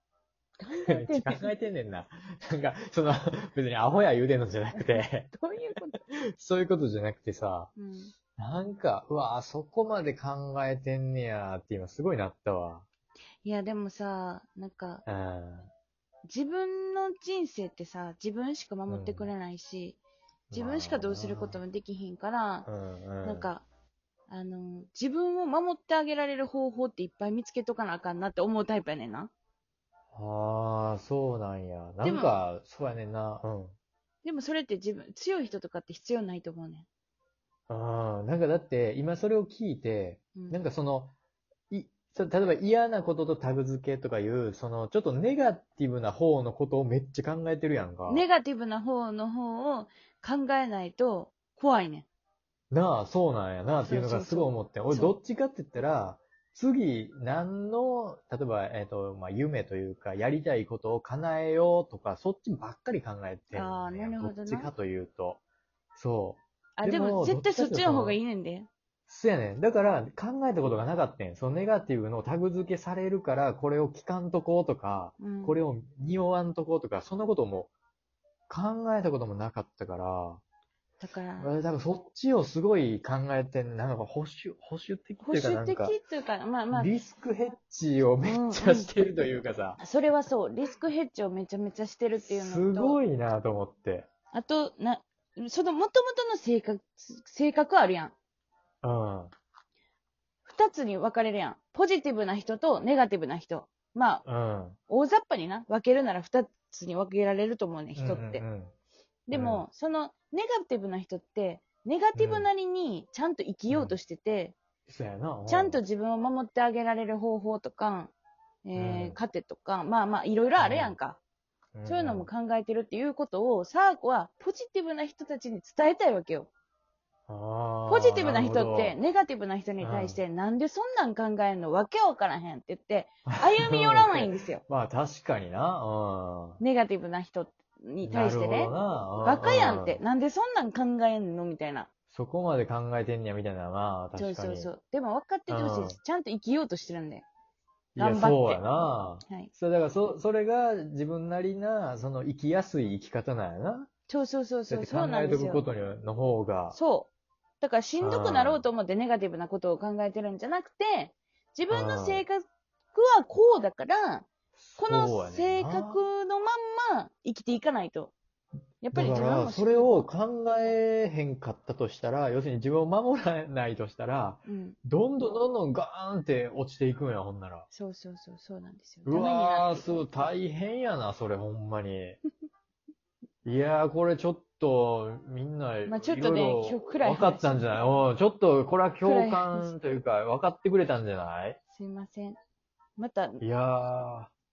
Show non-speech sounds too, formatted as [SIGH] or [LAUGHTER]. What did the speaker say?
考め [LAUGHS] っえてんねちゃ考えてんねんな。なんか、その、別にアホや言うてんのじゃなくて、 [LAUGHS] どういうこと、そういうことじゃなくてさ、うんなんか、うわーそこまで考えてんねやーって今すごいなったわ。いや、でもさ、なんか、うん。自分の人生ってさ、自分しか守ってくれないし、自分しかどうすることもできひんからう、んうん。なん、か、あの、自分を守ってあげられる方法っていっぱい見つけとかなあかんなって思うタイプやねんな。ああ、そうなんや。なでんもか、そうやねんな。うん。でもそれって自分、強い人とかって必要ないと思うねあーなんかだって、今それを聞いて、ん。うん、なんかその、い、そ例えば嫌なこととタグ付けとかいう、その、ちょっとネガティブな方のことをめっちゃ考えてるやんか。ネガティブな方の方を考えないと怖いねん。なあ、そうなんやなっていうのそがうそうそうすごい思ってん。そう俺、どっちかって言ったら、次、何の、例えば、えっ、と、まあ、夢というか、やりたいことを叶えようとか、そっちばっかり考えてんねんあーなるほどなどっちかというと。そう。あ、ででもも絶対そっちの方がいいねんで。そやねん。だから、考えたことがなかったん。そのネガティブのタグ付けされるから、これを聞かんとこうとか、うん、これを匂わんとことか、そんなことも考えたこともなかったから、だから、俺多分そっちをすごい考えてん、なんか保守、保守的保っていうかな守ん的か、というか、まあまあ、リスクヘッジをめっちゃしてるというかさ、それはそう、リスクヘッジをめちゃめちゃしてるっていうのと、すごいなと思って。あと、な、その元々の性格、性格あるやん。うん。二つに分かれるやん。ポジティブな人とネガティブな人。まあ、うん。大雑把にな、分けるなら二つに分けられると思うね、人って。うんうんうんでも、そのネガティブな人って、ネガティブなりにちゃんと生きようとしてて、そうやな。うちゃんと、自分を守ってあげられる方法とか、えーうん糧とか、まあまあ、いろいろあるやんか、んそういうのも考えてるっていうことを、サーコはポジティブな人たちに伝えたいわけよ。ポポジティブな人って、ネガティブな人に対して、なんでそんなん考えんのわけわからへんって言って、歩み寄らないんで。。ですよ [LAUGHS] まあ確かにな。うん。ネガティブな人に対しなてるねほ。どなうんバカやんって、うなんでそんなん考えんのみたいな。そこまで考えてんねやみたいなな。確かそに。うそうそう。でも分かっててほしいです。ちゃんと生きようとしてるんで。いや頑張ってそうやな。はい。そう、だからそ、それが自分なりな、その生きやすい生き方なんやな。そうそうそうそそうやう。ってそう考なえんでとすくこ。よとの方が。そう。だからしんどくなろうと思ってネガティブなことを考えてるんじゃなくて、自分の性格はこうだから、こそうやのね性んな格のまんま生きていかないと。やっぱりだ自か分もら、知それ、を考えへんかったとしたら、要するに自分を守らないとしたら、うん。どんどんどんどんガーンって落ちていくんや、ほんなら。そうそうそう、そうなんですよ。うわー、すごい、大変やな、それ、ほんま [LAUGHS] に。いやー、これちょっと、みんな、まあちょっとねいろいろ今日暗い話分かったんじゃないうん、ちょっと、これは共感というか、分かってくれたんじゃないすいません。また、いやー、